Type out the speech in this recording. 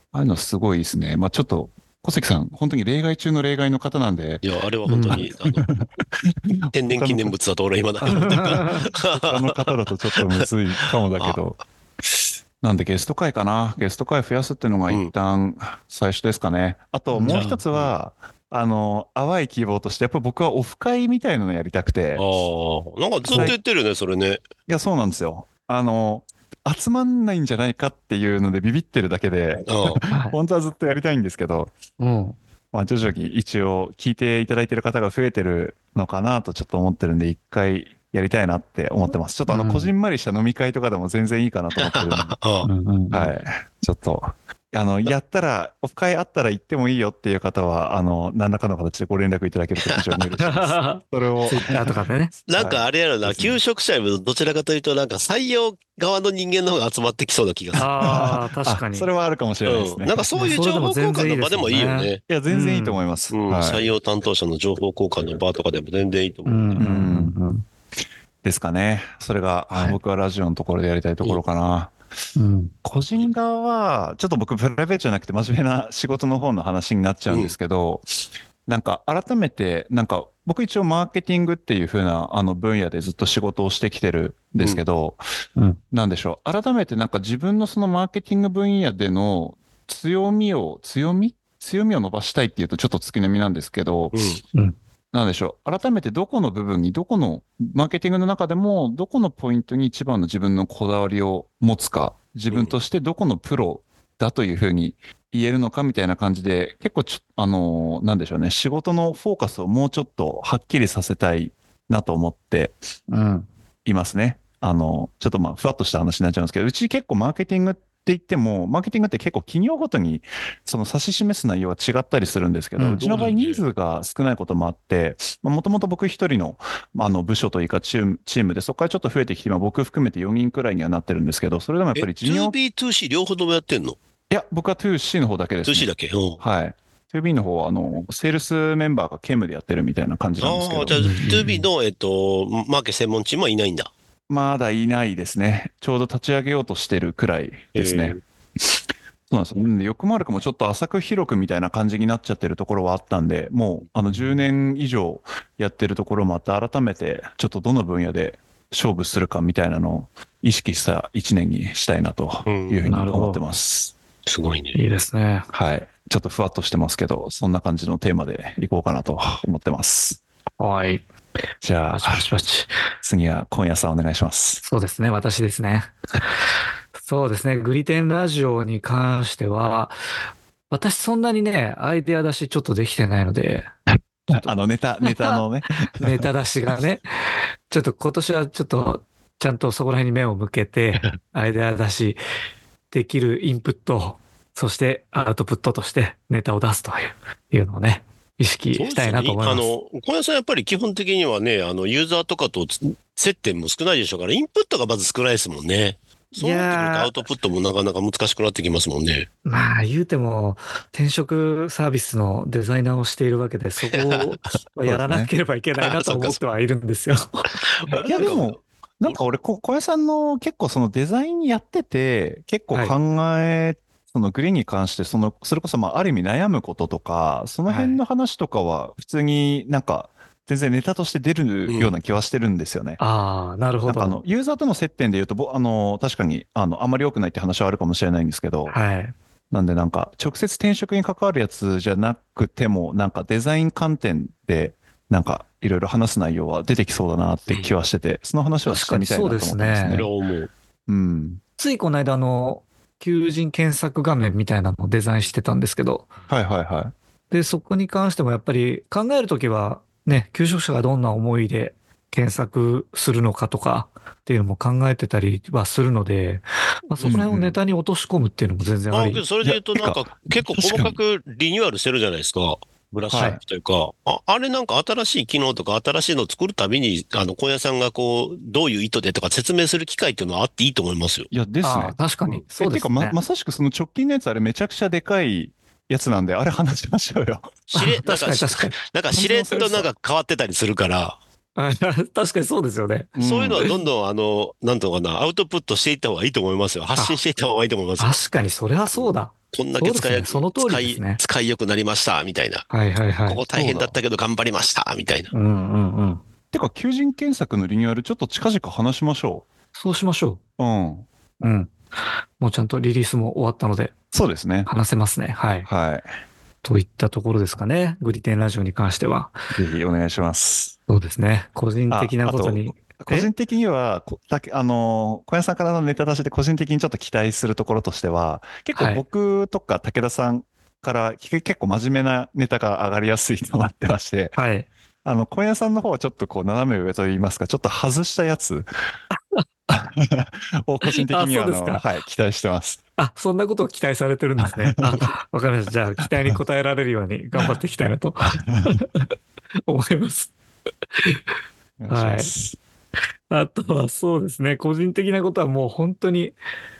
ああいうのすごいですね。まあちょっと、小関さん、本当に例外中の例外の方なん で、いや、あれは本当に、あの、天然記念物だと俺今だ け思ってるか他の方だとちょっとむずいかもだけど。なんでゲスト会かな。ゲスト会増やすっていうのが一旦最初ですかね。あともう一つは、あの、淡い希望として、やっぱ僕はオフ会みたいなのやりたくてら。あ。あ。なんかずっと言ってるよね、それね。いや、そうなんですよ。あの、集まんないんじゃないかっていうのでビビってるだけで、うん。はい。本当はずっとやりたいんですけど、うん。まあ徐々に一応聞いていただいてる方が増えてるのかなとちょっと思ってるんで、一回やりたいなって思ってます。ちょっとあうの、んこじんまりした飲み会とかでも全然いいかなと思ってるん で。あは。はいい。ちょっと、あの、やったら、オフ会あったら行ってもいいよっていう方は、あの、何らかの形でご連絡いただけると非常に嬉しいです。 それを ツイ、ッターとかでね。なんかあれやろはな、い求職者よりもどちらかというと、なんか採用側の人間の方が集まってきそうな気がする。ああ、 確かあに。それはあるかもしれないですうね。ん。なんいかそういう情報交換の場でもいいよね。や、全然いいと思います。うん。はい採用担当者の情報交換の場とかでも全然いいとう思う。ん。うんうんですかね。それが、はい僕はラジオのところでやりたいところかな。うん。個人側は、ちょっと僕、プライベートじゃなくて、真面目な仕事の方の話になっちゃうんですけど、なんか、改めて、なんか、僕一応マーケティングっていう風な、あの、分野でずっと仕事をしてきてるんですけど、うんうんなんでしょう。改めて、なんか自分のそのマーケティング分野での強みを、強み強みを伸ばしたいっていうと、ちょっと月並みなんですけど、うん。なんでしょう。改めてどこの部分に、どこの、マーケティングの中でも、どこのポイントに一番の自分のこだわりを持つか、自分としてどこのプロだというふうに言えるのかみたいな感じで、結構ちょ、あのーなんでしょうね。仕事のフォーカスをもうちょっとはっきりさせたいなと思ってうん。いますね。あの、ちょっとまあ、ふわっとした話になっちゃうんですけど、うち結構マーケティングって言っても、マーケティングって結構企業ごとに、その指し示す内容は違ったりするんですけど、ううんちの場合人数が少ないこともあって、もともと僕一人の、まあ、あの、部署というかチーム、チームで、そこからちょっと増えてきて、今僕含めて4人くらいにはなってるんですけど、それでもやっえ、ぱり事業、い 2B、2C 両方ともやってんのや、僕は 2C の方だけです、ね。 ?2C だけうん。はい。2B の方は、あの、セールスメンバーが兼務でやってるみたいな感じなんですけああ、じゃどあ、、2B の、えっと、マーケ専門チームはいないんだ。まだいないですね。ちょうど立ち上げようとしてるくらいですね。そうなんですようん。欲も悪くもちょっと浅く広くみたいな感じになっちゃってるところはあったんで、もうあの10年以上やってるところもあって、改めてちょっとどの分野で勝負するかみたいなのを意識した一年にしたいなというふうに思ってます。すごいね。いいですね。はい。ちょっとふわっとしてますけど、そんな感じのテーマでいこうかなと思ってます。はい。じゃパあチ、パチパチ。次は今夜さんお願いします。そうですね、私ですね。 そうですね、グリテンラジオに関しては、私そんなにね、アイデア出しちょっとできてないので、あの、ネタ、ネタのね。ネタ出しがね、ちょっと今年はちょっと、ちゃんとそこら辺に目を向けて、アイデア出しできるインプット、そしてアウトプットとしてネタを出すといういうのをね、意識したいなと思います。そうですねあの、小林さんやっぱり基本的にはね、あの、ユーザーとかとつ接点も少ないでしょうから、インプットがまず少ないですもんね。そうなってくるいやとーアウトプットもなかなか難しくなってきますもんね。まあ言うても転職サービスのデザイナーをしているわけでそこをやらなければいけないなと思ってはいるんですよ。いや、でも、なんか俺、こ小林さんの結構そのデザインやってて、結構考え、そのグリーンに関して、その、それこそまあ、ある意味悩むこととか、その辺の話とかは、普通になんか、全然ネタとして出るような気はしてるんですよね。ああなるほなんかあど。の、ユーザーとの接点で言うと、ぼあの、確かに、あの、あまり良くないって話はあるかもしれないんですけど、はい。なんでなんか、直接転職に関わるやつじゃなくても、なんかデザイン観点で、なんかいろいろ話す内容は出てきそうだなって気はしてて、その話はしてみたいなと思ってます確かにそそれねは。思う。うん。ついこの間あの求人検索画面みたいなのをデザインしてたんですけどはいはいはでそこに関してもやっぱり考えるときはね求職者がどんな思いで検索するのかとかっていうのも考えてたりはするので、まあ、そこら辺をネタに落とし込むっていうのも全然ああけり。どそれで言うと、いやなんてか結構細かくリニューアルしてるじゃないですか。ブラッシュアップというか、ああれなんか新しい機能とか新しいのを作るたびに、あの、小屋さんがこう、どういう意図でとか説明する機会っていうのはあっていいと思いますよ。い。いや、ですあねあ。確かに。そうえでてかすま、ね。まさしくその直近のやつ、あれめちゃくちゃでかいやつなんで、あれ話しましょうよ。しれ、なん 確かかに、確かに。なんかしれっとなんか変わってたりするから、あ確かにそうですよね。そういうのはんどんどん、あの、なんとかな、アウトプットしていった方がいいと思いますよ。発信していった方がいいと思いますよ。確かに、それはそうだ。こんだけ使いやす、そうですねその通使りでいすね、使い良くなりました、みたいな。はいはいはこい。こ大変だったけど頑張りました、みたいな。うんうんうん。てか、求人検索のリニューアル、ちょっと近々話しましょそうしましょう。うん。う。うん。もうちゃんとリリースも終わったので、そうですね。話せますね。はい。はといったところですかね。グリテンラジオに関しては。い。ぜひお願いします。そうですね。個人的なことに。個人的には、こだけあのー、小林さんからのネタ出しで個人的にちょっと期待するところとしては、結は構い僕とか武田さんからけ結構真面目なネタが上がりやすいとなってまして、はい。あの、小林さんの方はちょっとこう斜め上といいますか、ちょっと外したやつ を個人的にはああそうですかの、はい、期待してます。あ、そんなことを期待されてるんですね。あ、わかりました。じゃあ、期待に応えられるように頑張っていきたいなと 思います。お願いしあとはそうですね、個人的なことはもう本当に、